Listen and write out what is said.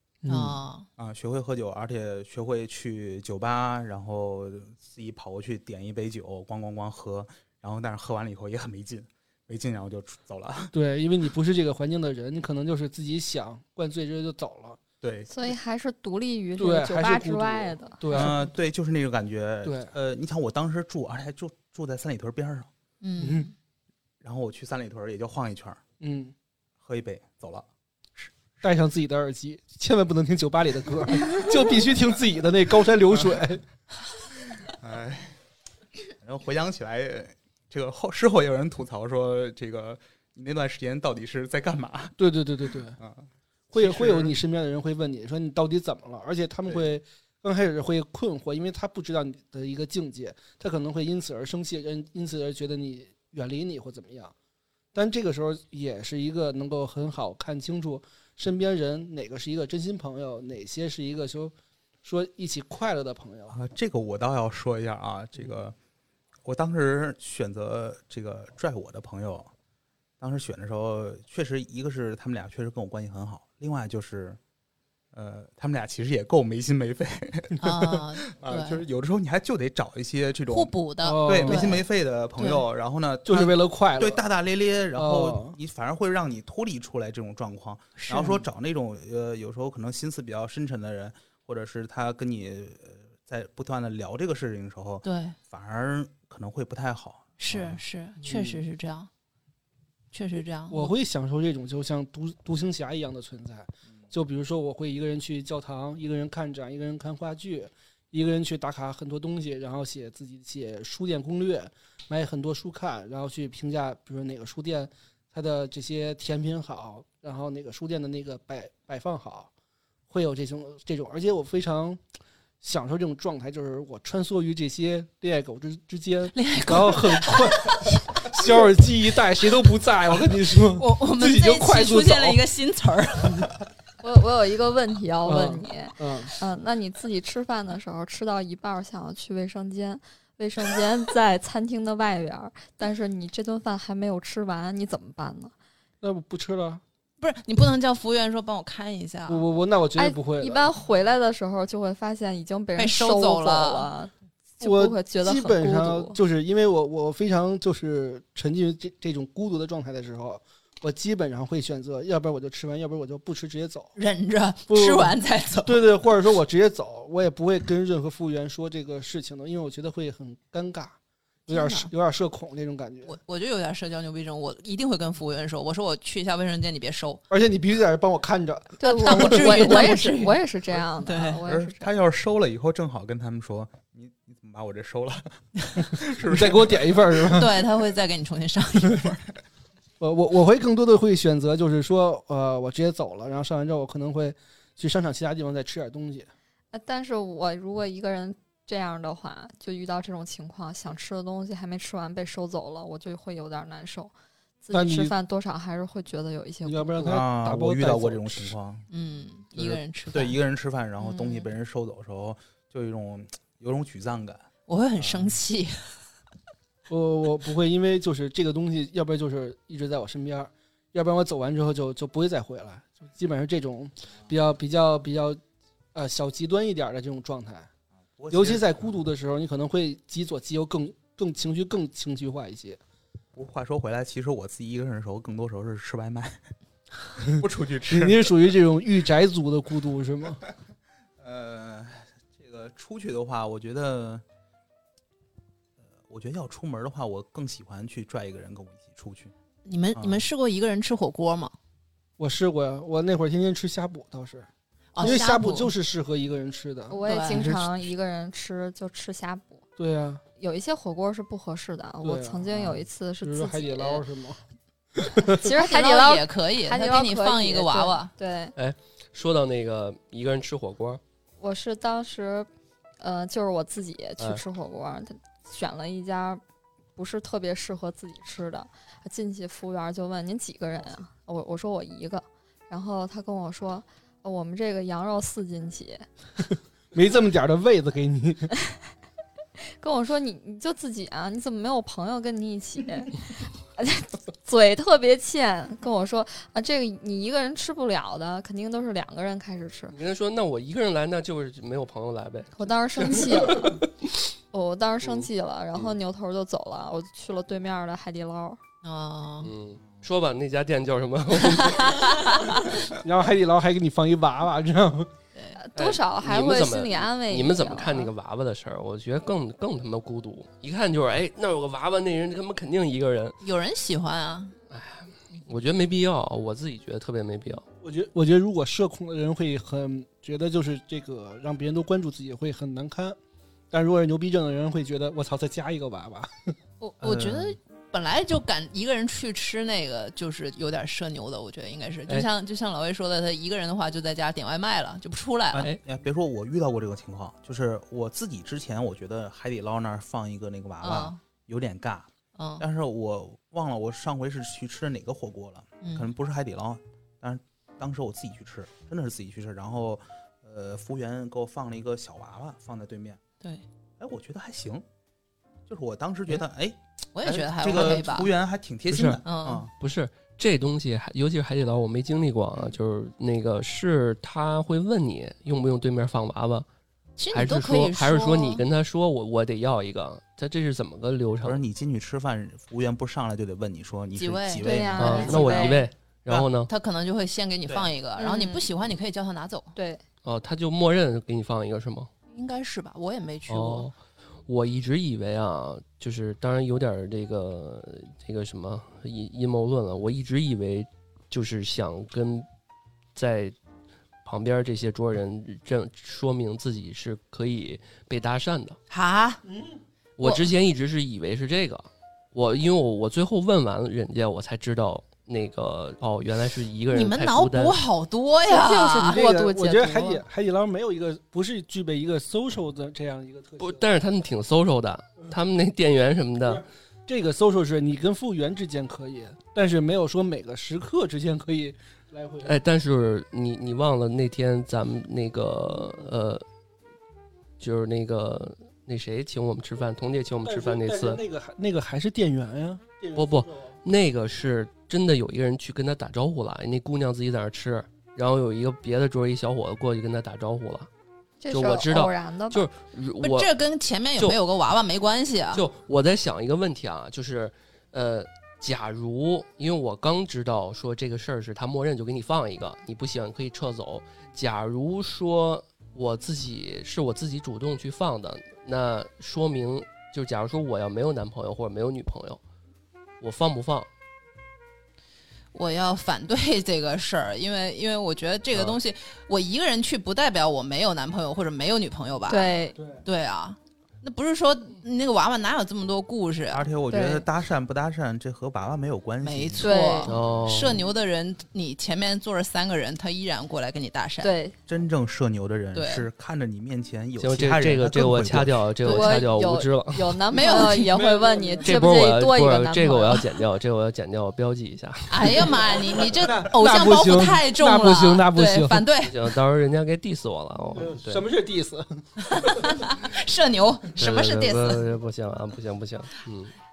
嗯啊，啊，学会喝酒，而且学会去酒吧，然后自己跑过去点一杯酒，咣咣咣喝，然后但是喝完了以后也很没劲。没劲，然后就出走了。 对，因为你不是这个环境的人，你可能就是自己想灌醉之后就走了。对，所以还是独立于这对个酒还是吧孤之独外的。对，呃，对，就是那种感觉。对呃，你想我当时住，而且还住住在三里屯边上，嗯，嗯然后我去三里屯也就晃一圈儿，嗯，喝一杯走了。戴上自己的耳机，千万不能听酒吧里的歌， 就必须听自己的那高山流水。嗯 哎，反正回想起来，这个后事后也有人吐槽说，这个你那段时间到底是在干嘛 对对对对对，啊？会其实会有你身边的人会问你说你到底怎么了，而且他们会刚开始会困惑，因为他不知道你的一个境界，他可能会因此而生气，因因此而觉得你远离你或怎么样。但这个时候也是一个能够很好看清楚身边人哪个是一个真心朋友，哪些是一个说说一起快乐的朋友。啊，这个我倒要说一下啊，这个我当时选择这个拽我的朋友，当时选的时候，确实一个是他们俩确实跟我关系很好，另外就是，呃，他们俩其实也够没心没肺啊，啊，对就是有的时候你还就得找一些这互种补的，哦对对没心没肺的朋友，然后呢，就是他为了快乐。对大大咧咧，然后哦你反而会让你脱离出来这种状况。是然后说找那种呃，有时候可能心思比较深沉的人，或者是他跟你呃在不断的聊这个事情的时候，对，反而可能会不太好。是啊嗯是，确实是这样，确实这样。我会享受这种就像独独行侠一样的存在。就比如说，我会一个人去教堂，一个人看展，一个人看话剧，一个人去打卡很多东西，然后写自己写书店攻略，买很多书看，然后去评价，比如说哪个书店它的这些甜品好，然后哪个书店的那个摆摆放好，会有这种这种，而且我非常。享受这种状态，就是我穿梭于这些恋爱狗之之间，恋爱然后很快，小耳机一戴，谁都不在。我跟你说，我我们自己这就一快期速出现走了一个新词儿， 我有我有一个问题要问嗯你，嗯，嗯，那你自己吃饭的时候吃到一半儿想要去卫生间，卫生 间在餐厅的外边儿，但是你这顿饭还没有吃完，你怎么办呢？那不吃了？ 不是你不能叫服务员说帮我看一下我，我我，那我绝对不会了。哎一般回来的时候就会发现已经被被人收走走了了，就我不会觉得基很本孤上独。就是因为我我非常就是沉浸于这这种孤独的状态的时候，我基本上会选择，要不然我就吃完，要不然我就不吃，直接走。忍着不吃完再 走。对对，或者说我直接走，我也不会跟任何服务员说这个事情的，因为我觉得会很尴尬，有点天社哪有点社恐那种感觉。我我就有点社交牛逼症，我一定会跟服务员说，我说我去一下卫生间，你别收。而且你必须在这帮我看着，对， 那不我至于我我那不也至是于我也是这样的，对我也而是这他样。要是收了以后，正好跟他们说：“你你怎么把我这收了？” 是 不你再是给？我点一份儿是吧？ 对他会再给你重新上一份儿。我我我会更多的会选择就是说，呃，我直接走了，然后上完之后我可能会去商场其他地方再吃点东西。呃但是我如果一个人这样的话，就遇到这种情况，想吃的东西还没吃完被收走了，我就会有点儿难受。自那己吃你饭多少还是会觉得有一些你要不让他啊打，包我遇带到过这走种吃情况， 嗯，就是一个人吃饭，对一个人吃饭，然后东西嗯被人收走的时候，就有一种有一种沮丧感。我会嗯很生气。我我不会，因为就是这个东西，要不然就是一直在我身边儿，要不然我走完之后就就不会再回来，就基本上这种比较比较比较，呃，小极端一点儿的这种状态。不过尤实其在孤独的时候，你可能会极左极右更更情绪更情绪化一 些。不过话说回来，其实我自己一个人的时候，更多时候是吃外 卖，不出去你吃。你是属于这种御宅族的孤独是吗？ 呃，这个出去的话，我觉得，呃，我觉得要出门的话，我更喜欢去拽一个人跟我一起出去。你们嗯啊你们试过一个人吃火锅吗？我试过呀，我那会儿天天吃呷哺，倒是、哦，因为呷哺哺就是适合一个人吃的。我也对经是常一个人吃，就吃呷哺。对呀、啊，有一些火锅是不合适的啊，我对啊曾经有一次比是如自说己，海底捞是吗？ 其实海海底捞也可以，海他底给捞你可放以一个娃娃，，对对说到那个一个人吃火锅，我是当时，呃，就是我自己去嗯吃火锅，他选了一家不是特别适合自己吃的，进去服务员就问您几个人啊？我我说我一个，然后他跟我说。呃我们这个羊肉四斤起，没这么点儿的位子给你，跟我说你你就自己啊，你怎么没有朋友跟你一起？ 嘴特别欠，跟我说啊，这个你一个人吃不了的，肯定都是两个人开始吃。你跟他说那我一个人来，那就是没有朋友来呗。我当时生 气哦嗯了，我当时生气了，然后扭头就走了，我去了对面的海底捞。哦，嗯，说吧，那家店叫什么？ 然后海底捞还给你放一娃娃，知道吗？多少还哎你们会怎么心理安慰一下。啊你们怎么看那个娃娃的事儿？我觉得更更他妈孤独，一看就是哎，那儿有个娃娃，那人他妈肯定一个人。有人喜欢啊，我觉得没必要，我自己觉得特别没必要。我觉我觉得如果社恐的人会很觉得就是这个让别人都关注自己会很难堪，但如果是牛逼症的人会觉得我操再加一个娃娃，我我觉得本来就敢一个人去吃那个，就是有点社牛的，我觉得应该是，就哎像就像老魏说的，他一个人的话就在家点外卖了，就不出来了。哎，哎，别说我遇到过这个情况，就是我自己之前我觉得海底捞那儿放一个那个娃娃嗯有啊点啊尬，嗯但是我忘了我上回是去吃哪个火锅了，可能嗯，不是海底捞，但是当时我自己去吃，真的是自己去吃，然后呃，服务员给我放了一个小娃娃放在对面，对，哎，我觉得还行，就是我当时觉得哎，我也觉得还这 OK 个吧服务。员还挺贴心的啊不，嗯，不是这东西还，尤其是海底捞，我没经历过啊。就是那个是他会问你用不用对面放娃娃，其实还你都是可以说还是说你跟他说我我得要一个，他这是怎么个流我说程你进去吃饭，服务员不上来就得问你说你是几位几对位呀啊吗啊？那我几一位，然后呢？他可能就会先给你放一个，对然后你嗯不喜欢，你可以叫他拿走，对，哦，他就默认给你放一个是吗？应该是吧？我也没去过，哦，我一直以为啊，就是当然有点儿这个这个什么阴阴谋论了。我一直以为就是想跟在旁边这些桌人证说明自己是可以被搭讪的。哈，我我之前一直是以为是这个，我因为我我最后问完人家，我才知道那个哦，原来是一个你人们太脑孤单补。好多呀！就是这过个度我解觉得读。海底海底捞没有一个不是具备一个 social 的这样一个特不，性。但是他们挺 social 的，他们那店员什么的，这个 social 是你跟服务员之间可以，但是没有说每个食客之间可以来回。哎，但是你你忘了那天咱们那个呃，就是那个那谁请我们吃饭，童姐请我们吃饭那但是次，那个还那个还是店员呀、店员不不 social 啊那个是真的有一个人去跟他打招呼了，那姑娘自己在那儿吃，然后有一个别的桌一小伙子过去跟他打招呼了，这就是我知道偶然的吧，就是不我这跟前面有就没有个娃娃没关系啊。就我在想一个问题啊，就是呃，假如因为我刚知道说这个事儿是他默认就给你放一个，你不喜欢可以撤走。假如说我自己是我自己主动去放的，那说明就假如说我要没有男朋友或者没有女朋友，我放不放？我要反对这个事儿，因为因为我觉得这个嗯东西，我一个人去不代表我没有男朋友或者没有女朋友吧？对，对，对啊，那不是说那个娃娃哪有这么多故事？而且我觉对得搭讪不搭讪，这和娃娃没有关系。没错，对哦，社牛的人，你前面坐着三个人，他依然过来跟你搭 讪。对，真正社牛的人对是看着你面前有行，其这他个人，这个他这个更我会掐过去。掉，这个我我掐掉，有无知 了。有男朋没有友也会问你介这不波介我意多一不个是男朋这个我友要。剪掉，这个我要剪掉，我标记一下。哎呀妈呀，你你这偶那像不包行袱太重那了，不行那不对行反对行，到时候人家该 diss 我了。哦呃，对什么是 diss？社牛，什么是对 diss？对对对不行啊，不行 不行，嗯，